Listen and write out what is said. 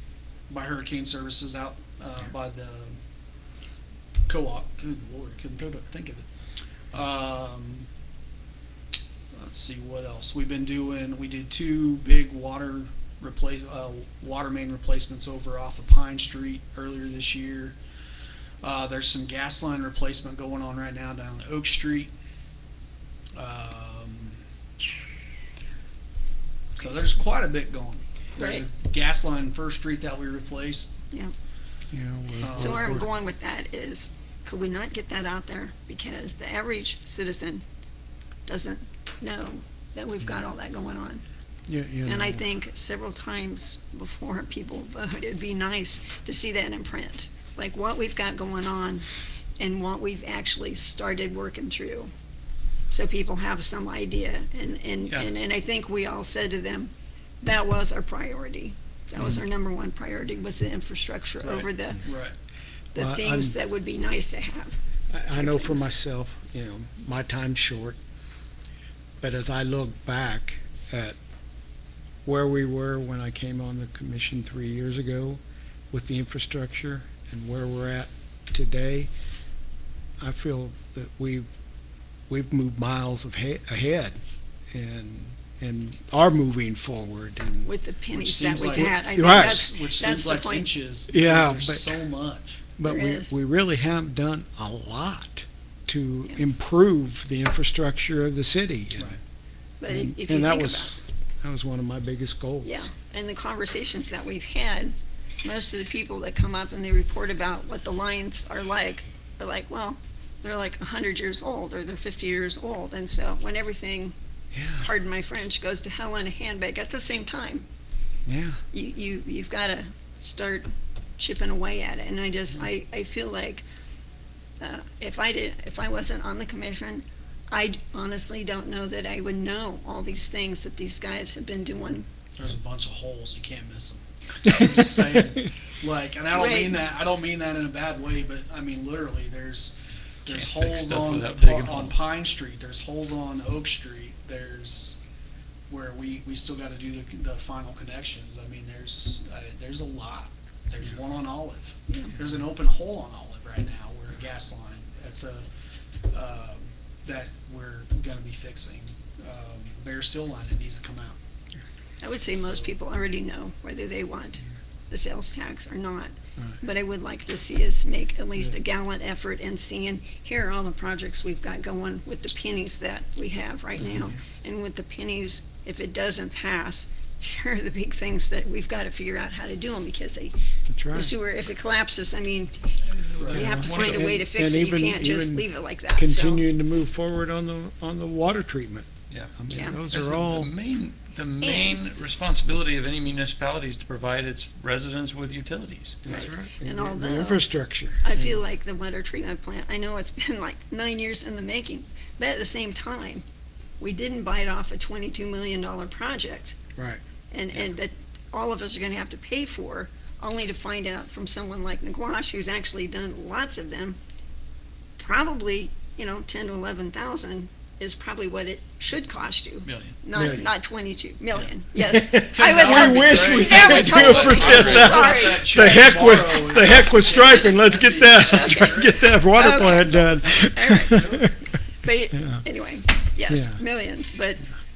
by Hurricane Services out, uh, by the co-op, good lord, couldn't think of- think of it. Um, let's see, what else? We've been doing, we did two big water replace, uh, water main replacements over off of Pine Street earlier this year. Uh, there's some gas line replacement going on right now down Oak Street. Um, so there's quite a bit going. There's a gas line First Street that we replaced. Yeah, Yeah, well, so where I'm we're- going with that is, could we not get that out there? Because the average citizen doesn't know that we've got all that going on. yeah, yeah, And I no. think several times before people vote, it'd be nice to see that in print, like what we've got going on and what we've actually started working through. So people have some idea and, and, Yeah. and, and I think we all said to them, that was our priority. That Mm-hmm. was our number one priority was the infrastructure over the, Right. the Well, things I'm- that would be nice to have. I, I know for things. myself, you know, my time's short. But as I look back at where we were when I came on the commission three years ago with the infrastructure and where we're at today, I feel that we've we've moved miles of he- ahead and and are moving forward and With the pennies that seems we've like- had, I think Right. that's, Which that's seems the like point. inches. because Yeah, There's but- so much. But There we, is. we really have done a lot to Yeah. improve the infrastructure of the city. and- Right. But if you think And that about was, that was one of my biggest goals. Yeah, and the conversations that we've had, most of the people that come up and they report about what the lines are like, are like, well, they're like a hundred years old or they're fifty years old, and so when everything, Yeah, pardon my French, goes to hell in a handbag at the same time, yeah. you, you, you've gotta start chipping away at it, and I just, I, I feel like, uh, if I did, if I wasn't on the commission, I honestly don't know that I would know all these things that these guys have been doing There's a bunch of holes. You can't miss them. I'm just saying. Like, and I don't Right. mean that. I don't mean that in a bad way, but I mean literally. There's there's Can't fix holes stuff on without Pa- digging on holes. Pine Street. There's holes on Oak Street. There's where we we still got to do the, the final connections. I mean, there's uh, there's a lot. There's one on Olive. There's an open hole on Olive right now where a gas line. That's a um, that we're gonna be fixing. Um, Bear Steel line that needs to come out. I would say most So- people already know whether they want the sales tax or not. Right. But I would like to see us make at least a gallant effort in seeing, here are all the projects we've got going with the pennies that we have right now. Mm-hmm. And with the pennies, if it doesn't pass, here are the big things that we've got to figure out how to do them because they, That's the right. sewer, if it collapses, I mean, you have to One of find a the- way to fix and it. You even- can't just even leave it like that. So- Continuing to move forward on the, on the water treatment. Yeah. I Yeah. mean, those That's are the- all, The main, the main responsibility of any municipality is to provide its residents with utilities. that's right. And the- although- The infrastructure. I feel like the water treatment plant, I know it's been like nine years in the making, but at the same time, we didn't bite off a twenty-two million dollar project Right. and, and that all of us are gonna have to pay for, only to find out from someone like Naglosh, who's actually done lots of them, probably, you know, ten to eleven thousand is probably what it should cost you, Million. not, Million. not twenty-two million, yes. I was I hoping- wish we that could was do it for hopeful. ten I'm thousand. Sorry. The heck with, the heck with striping, let's get that, let's try to get that water Okay. plant done. But Yeah. anyway, yes, Yeah. millions, but